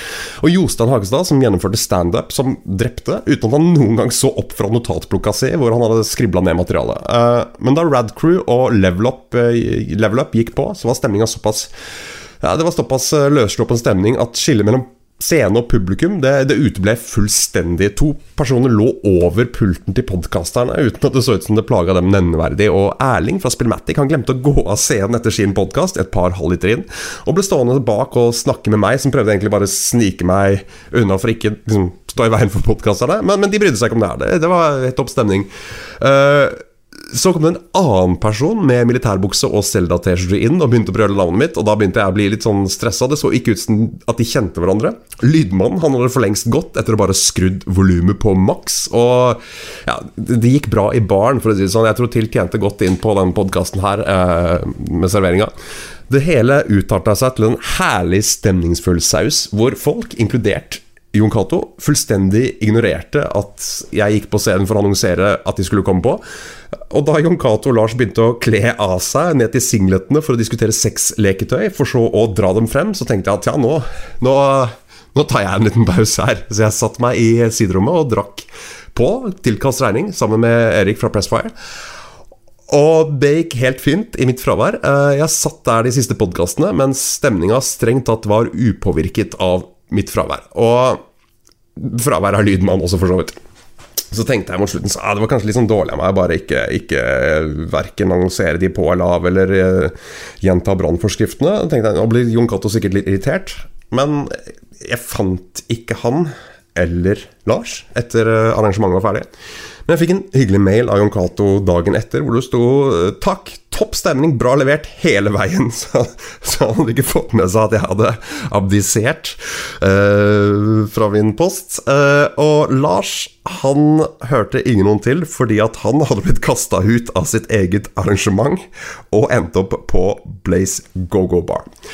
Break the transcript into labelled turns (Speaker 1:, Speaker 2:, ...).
Speaker 1: Og Jostein Hagestad, som gjennomførte standup, som drepte, uten at han noen gang så opp fra notatblokka si, hvor han hadde skribla ned materialet. Uh, men da Rad Crew og Level Up, uh, Level Up gikk på, så var stemninga såpass ja, Det var såpass løssluppen stemning at skillet mellom scene og publikum, det, det uteble fullstendig. To personer lå over pulten til podkasterne uten at det så ut som det plaga dem nevneverdig. Og Erling fra Spillmatic han glemte å gå av scenen etter sin podkast et par halvliter inn, og ble stående bak og snakke med meg, som prøvde egentlig bare å snike meg unna for ikke liksom, stå i veien for podkasterne. Men, men, de brydde seg ikke om det her. Det, det var helt topp stemning. Uh, så kom det en annen person med militærbukse og Selda-T-skjorte inn og begynte å brøle navnet mitt, og da begynte jeg å bli litt sånn stressa. Det så ikke ut som at de kjente hverandre. Lydmannen han hadde for lengst gått etter å bare skrudd volumet på maks. Og ja, det gikk bra i baren, for å si det sånn. Jeg tror Til tjente godt inn på den podkasten her eh, med serveringa. Det hele utarta seg til en herlig stemningsfull saus, hvor folk, inkludert Jon Cato fullstendig ignorerte at jeg gikk på scenen for å annonsere at de skulle komme på. Og da Jon Cato og Lars begynte å kle av seg ned til singletene for å diskutere sexleketøy, for så å dra dem frem, så tenkte jeg at ja, nå, nå, nå tar jeg en liten pause her. Så jeg satte meg i siderommet og drakk på tilkast regning sammen med Erik fra Pressfire. Og det gikk helt fint i mitt fravær. Eh, jeg satt der de siste podkastene, men stemninga strengt tatt var upåvirket av mitt fravær. Og fravær av lydmann også, for så vidt. Så tenkte jeg mot slutten så, ah, det var kanskje litt sånn dårlig av meg bare ikke, ikke verken annonsere de på eller av, eller uh, gjenta brannforskriftene. tenkte jeg, Nå blir Jon Cato sikkert litt irritert, men jeg fant ikke han eller Lars etter uh, arrangementet var ferdig. Men jeg fikk en hyggelig mail av Jon Cato dagen etter hvor det sto eh, 'Takk, topp stemning, bra levert hele veien'. Så, så han hadde ikke fått med seg at jeg hadde abdisert uh, fra min post. Uh, og Lars han hørte ingen noen til fordi at han hadde blitt kasta ut av sitt eget arrangement og endte opp på Blaze Go-Go Bar.